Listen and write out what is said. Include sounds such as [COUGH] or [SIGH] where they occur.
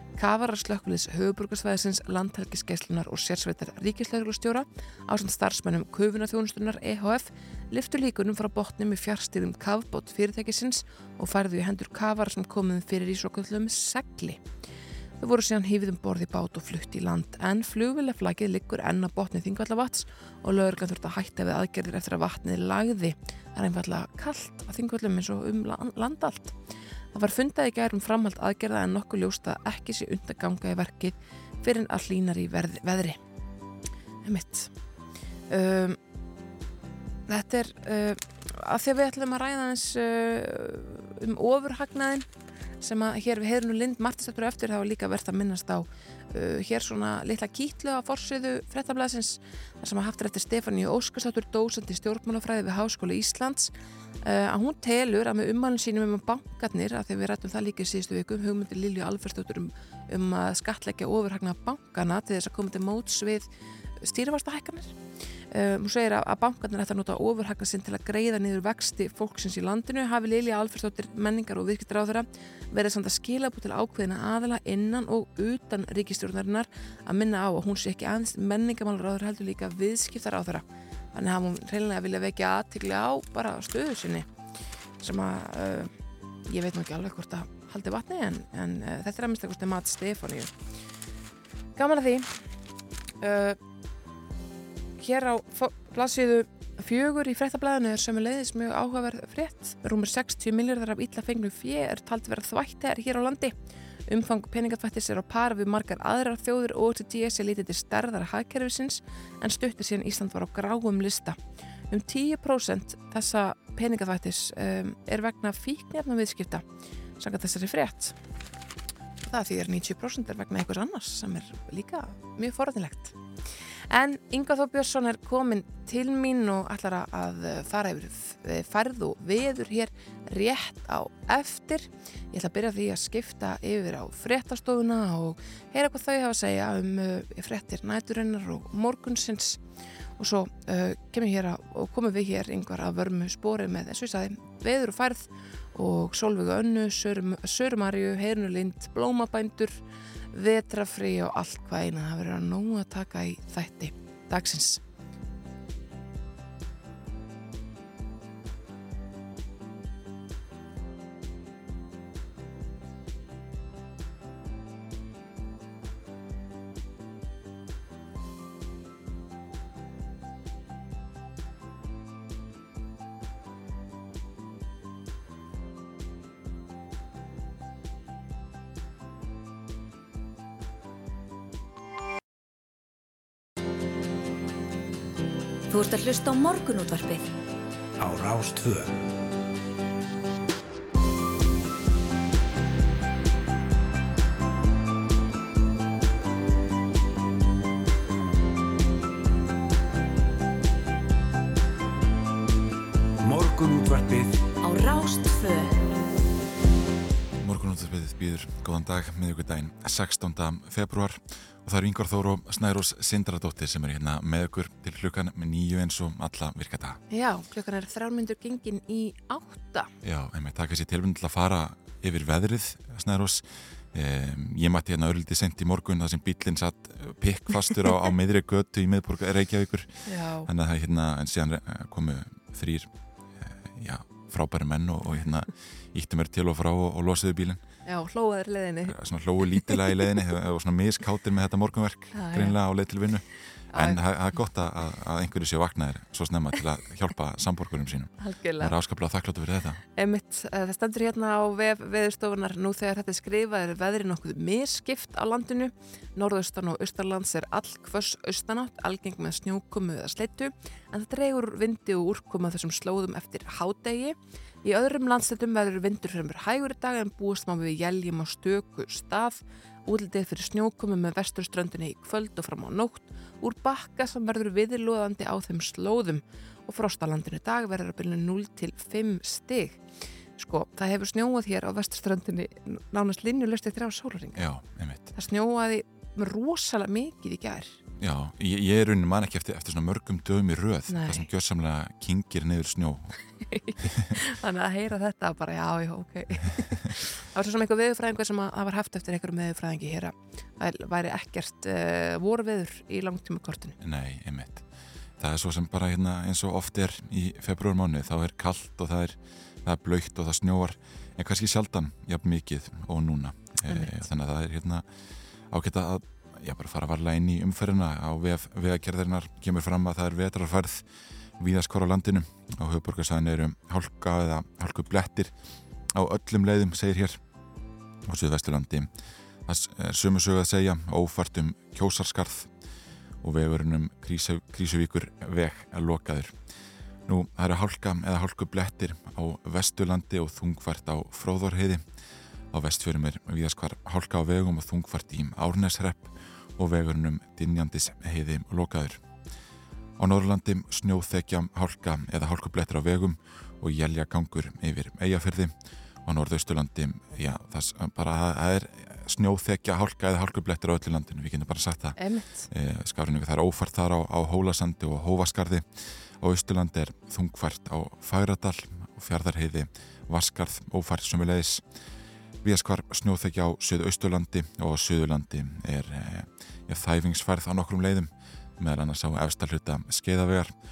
Kafarar slökkulis höfuburgarsvæðisins, landhelgisgeislunar og sérsveitar ríkislauglustjóra á samt starfsmennum köfunaþjónustunar EHF liftu líkunum frá botni með fjárstýðum kafbót fyrirtækisins og færðu í hendur kafar sem komuðum fyrir í svo kallum segli. Þau voru síðan hýfið um borði bát og flutt í land en flugvilaflagið liggur enn á botni þingvallavats og lögurglann þurft að hætta við aðgerðir eftir að vatnið lagði. Það er einfallega kallt að þingvallum eins og um landallt. Það var fundað í gærum framhald aðgerða en nokkuð ljósta ekki sé undaganga í verkið fyrir að hlínar í verð, veðri. Um, þetta er uh, að því að við ætlum að ræða eins uh, um ofurhagnaðin sem að hér við heyrum Lind Martinsdóttur eftir þá líka verðt að minnast á uh, hér svona litla kýtlu á forsiðu frettablasins þar sem að haftur eftir Stefáníu Óskarsdóttur dósandi stjórnmálafræði við Háskóla Íslands. Uh, að hún telur að með umhælun sínum um bankarnir að því við rættum það líka í síðustu vikum hugmyndir Lilju Alfersdóttur um, um að skatleggja ofurhagna bankana til þess að koma til móts við Um, hún segir að, að bankarnir ætti að nota ofurhagna sinn til að greiða niður vexti fólksins í landinu. Hafi Lilja Alfersdóttir menningar og virkir á þeirra verið samt að skila búið til ákveðina aðala innan og utan ríkistjórnarinnar að minna á að hún sé ekki aðeins menningamálur á þeirra heldur líka viðskiptar á þeirra þannig að hún reynilega vilja vekja aðtikli á bara stöðu sinni sem að uh, ég veit nú ekki alveg hvort að haldi vatni en, en uh, þetta er að mista hvort að mat Stefáníu Gaman að því. Uh, hér á plassiðu fjögur í frettablaðinu er sem er leiðis mjög áhugaverð frett. Rúmur 60 miljardar af illa fengnu fjö er talt verið þvætti er hér á landi. Umfang peningatvættis er á par við margar aðrar þjóður og OTD sé lítið til stærðar hagkerfisins en stuttir síðan Ísland var á gráum lista. Um 10% þessa peningatvættis um, er vegna fíknefna viðskipta sanga þessari frett. Það því er 90% er vegna einhvers annars sem er líka mjög forðanlegt. En Inga Þó Björnsson er komin til mín og ætlar að fara yfir færð og veður hér rétt á eftir. Ég ætla að byrja því að skipta yfir á fréttastofuna og heyra hvað þau hafa að segja um uh, fréttir næturinnar og morgunsins og svo uh, komum við hér yngvar að vörmu spóri með eins og ég sagði veður og færð og Solvögu Önnu, Sörumarju, Heirnulind, Blómabændur vetrafri og allt hvað eina. Það verður að nógu að taka í þætti dagsins ert að hlusta á morgunútvarpið. Á Rástvö. Býður góðan dag með ykkur daginn 16. februar og það eru Yngvar Þóru Snærós Sindradóttir sem er hérna með ykkur til klukkan með nýju eins og alla virkata. Já, klukkan er þrjármyndur gengin í átta. Já, einmitt, taka sér tilbund til að fara yfir veðrið Snærós. Um, ég mætti hérna örliti sent í morgun þar sem bílinn satt pikkfastur á, á [LAUGHS] meðri götu í miðborg Reykjavíkur. Já. Þannig að hérna, en síðan eh, komu þrýr, eh, já, frábæri menn og, og hérna ítti mér til og frá og, og losiðu bílinn. Já, hlóðaður leðinni. Svona hlóðu lítilega í leðinni og svona miskáttir með þetta morgunverk greinlega á leið til vinnu. en það það er gott að, að- einhverju séu vaknaðir svo snemma til að hjálpa samborgurum sínum það Algjörlega. er áskaplega þakkláttu fyrir þetta Einmitt, eh, það stendur hérna á vef veðurstofunar nú þegar þetta er skrifað er veðri nokkuð misskipt á landinu. Norðaustan og austalands er all hvöss austanátt, algeng með snjókumu eða sleittu en það dregur vindi og úrkoma þessum slóðum eftir hádegi. Í öðrum landsleitum verður vindur fremur hægur í dag en búist má við jæljum á stöku stað. Útlitið fyrir snjókumu með vesturströndinni í kvöld og fram á nótt úr bakka sem verður viðlóðandi á þeim slóðum og frostalandinu dag verður að byrja 0 til 5 stig. Sko, það hefur snjóað hér á vesturströndinni nánast linjulöst eftir á sólaring. já, einmitt Það snjóaði rosalega mikið í gær. Já, ég, ég er raunin man ekki eftir, eftir svona mörgum dögum í röð Nei. það sem gjörsamlega kingir niður snjó [LAUGHS] Þannig að heyra þetta bara, já, já, ok. [LAUGHS] það var svo sem einhver veðurfræðingur sem að var haft eftir einhverjum veðurfræðingi hér að það væri ekkert uh, vorveður í langtíma kortinu. nei, einmitt það er svo sem bara hérna eins og oft er í februarmánu, þá er kallt og það er, það er blöytt og það snjóar en kannski sjaldan, jafn mikið og núna e, þannig að það er hérna ágætt að já, bara fara varlega inn í umferðina á vef, vegagerðarinnar kemur fram að það er vetrarfærð víðast hvar á landinu á höfuborgarsæðin eru hálka eða hálku blettir á öllum leiðum, segir hér á Suðvesturlandi það er sömu sögu að segja ófært um kjósarskarð og vegurinn um Krísu, Krísuvíkur veg er lokaður. Nú, það eru hálka eða hálku blettir á Vesturlandi og þungfært á Fróðorheiði. Á vestfjörum er viðaskvar hálka á vegum og þungfært í Árneshrepp og vegurinn um Dinjandis heiði lokaður. Á Norrlandi snjóþekja hálka eða hálku blettir á vegum og jælja gangur yfir eigafyrði. Á Norðausturlandi, já, það s- bara það er snjóþekja hálka eða hálku blettir á öllu landinu, við getum bara sagt það Emmitt. e, skafrinningu. Það er ófært þar á, á Hólasandi og Hófaskarði. Á Östurlandi er þungfært á Fagradal og Fjardarheiði, Vaskarð, ófært sumulegis. Víaskvar snjóþekja á Suðausturlandi og Suðurlandi er ja, þæfingsfærð á nokkrum leiðum meðal annars á efsta hluta skeiðavegar.